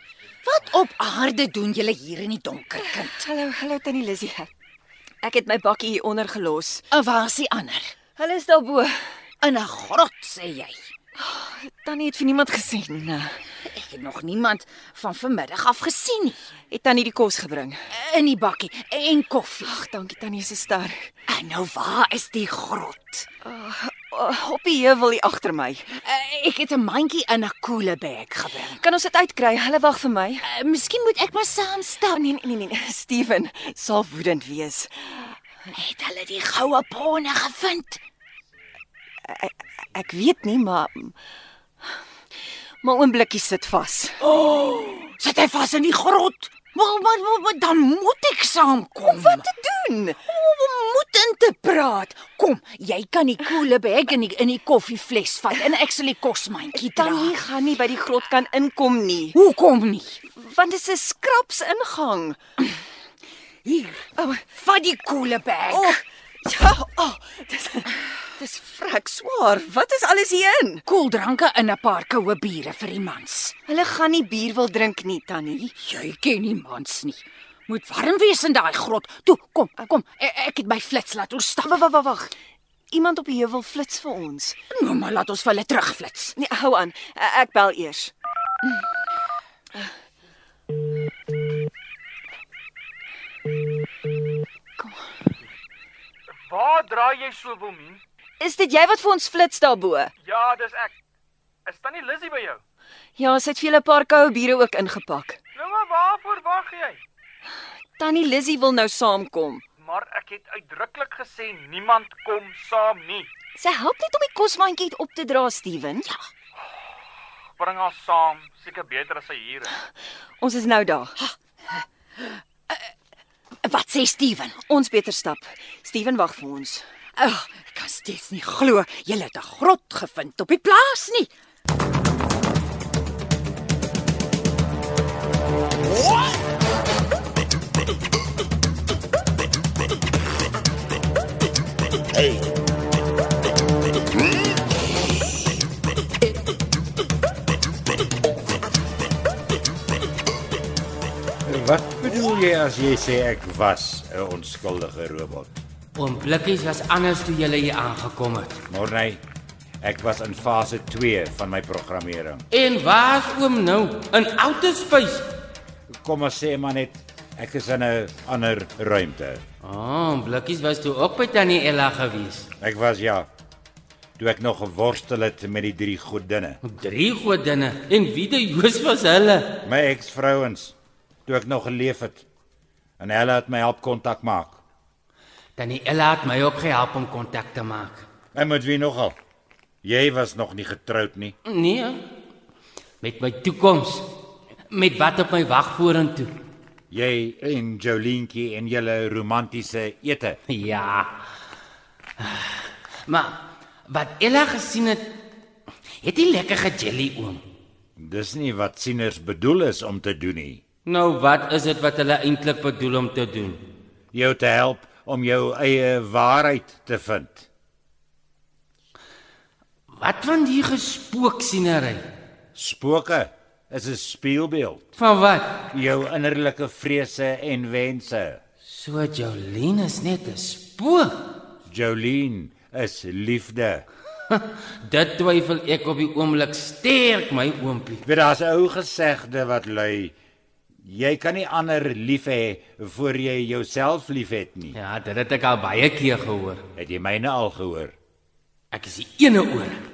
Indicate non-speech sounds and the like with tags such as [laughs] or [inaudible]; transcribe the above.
wat op aarde doen julle hier in die donker, kind? Hallo, hallo Tannie Lizzie. Ek het my bakkie hier onder gelos. En waar is die ander? Hulle is daarbo. In 'n grot sê jy. Tannie het vir niemand gesien. nee. Ek het nog niemand van vanmiddag af gesien nie. Het Tannie die kos gebring? In die bakkie en koffie. Ag, dankie Tannie se ster. En nou waar is die grot? Oh, op die heuwel hier agter my. Eh, Ek het 'n mandjie in 'n koelebag gebring. Kan ons dit uitkry? Hulle wag vir my. Eh, Miskien moet ek maar saam stap. Nee, nee, nee, [laughs] nee. Steven sal woedend wees. Het hulle die goue ponne gevind? Ek weet nie, maar maar oom Blikkie sit vas. Sit hy vas in die grot? Maar maar, maar, maar dan moet ek saamkom. Wat te doen? moet in te praat? Kom, jy kan die koelebag in die in die koffievles vat en ek sal die kosmandjie dra. Tannie gaan nie by die grot kan inkom nie, Hoekom nie? want dit is 'n skraps ingang. Hier. Oh. Vat die koelebag. O, ja, oh, dis dis vrek swaar. Wat is alles hierin? Koeldranke in 'n paar koue biere vir die mans. Hulle gaan nie bier wil drink nie, Tannie. Jy ken nie mans nie. Moet warm wees in daai grot. Toe, kom, kom. Ek, ek het my flits laat oorstap. Wag, wag, wag, wag. Iemand op die heuwel flits vir ons. Nou maar laat ons vir hulle terugflits. Nee, hou aan. E- Ek bel eers. Waar draai jy so wil min? Is dit jy wat vir ons flits daarbo? Ja, dis ek. Is tannie Lizzie by jou? Ja, sy het vir julle 'n paar koue biere ook ingepak. Nou maar waarvoor wag jy? Tannie Lizzie wil nou saamkom. Maar ek het uitdruklik gesê niemand kom saam nie. Sy help net om die kosmandjie op te dra, Steven. Ja. Bring haar saam, seker beter as sy hier is. Ons is nou daar. Wat sê Steven? Ons beter stap. Steven wag vir ons. Ag, ek kan steeds nie glo jy het 'n grot gevind op die plaas nie. Wat bedoel jy as jy sê ek was 'n onskuldige robot? Oom Blikkies was anders toe jy hier aangekom het. Morney, ek was in fase 2 van my programmering. En waar's oom nou? In outer space. Kom ons sê maar net ek is in 'n ander ruimte. Ah, Oom Blikkies was toe ook by tannie Ella gewees. Ek was ja toe ek nog geworstel het met die drie godinne, Drie godinne en wie die Joos was hulle? my eksvrouens, toe ek nog geleef het. En hulle het my help kontak maak. Tannie Ella het my ook gehelp om kontak te maak. En met wie nogal? Jy was nog nie getroud nie. Nee. Met my toekoms. Met wat op my wag vorentoe. [laughs] Jy en Jolientjie en julle romantiese ete. Ja. Maar wat Ella gesien het, het hy lekker gejelly oom. Dis nie wat sieners bedoel is om te doen nie. Nou wat is dit wat hulle eintlik bedoel om te doen? Jou te help om jou eie waarheid te vind. Wat van die gespooksienery? Spooke is 'n speelbeeld. Van wat? Jou innerlike vrese en wense. So Jolene is net 'n spook. Jolene is liefde. Dit twyfel ek op die oomblik sterk my oompie. Weet daar's 'n ou gesegde wat lui: Jy kan nie ander lief hê voor jy jouself liefhet nie. Ja, dit het ek al baie keer gehoor. Het jy myne al gehoor? Ek is die ene oor.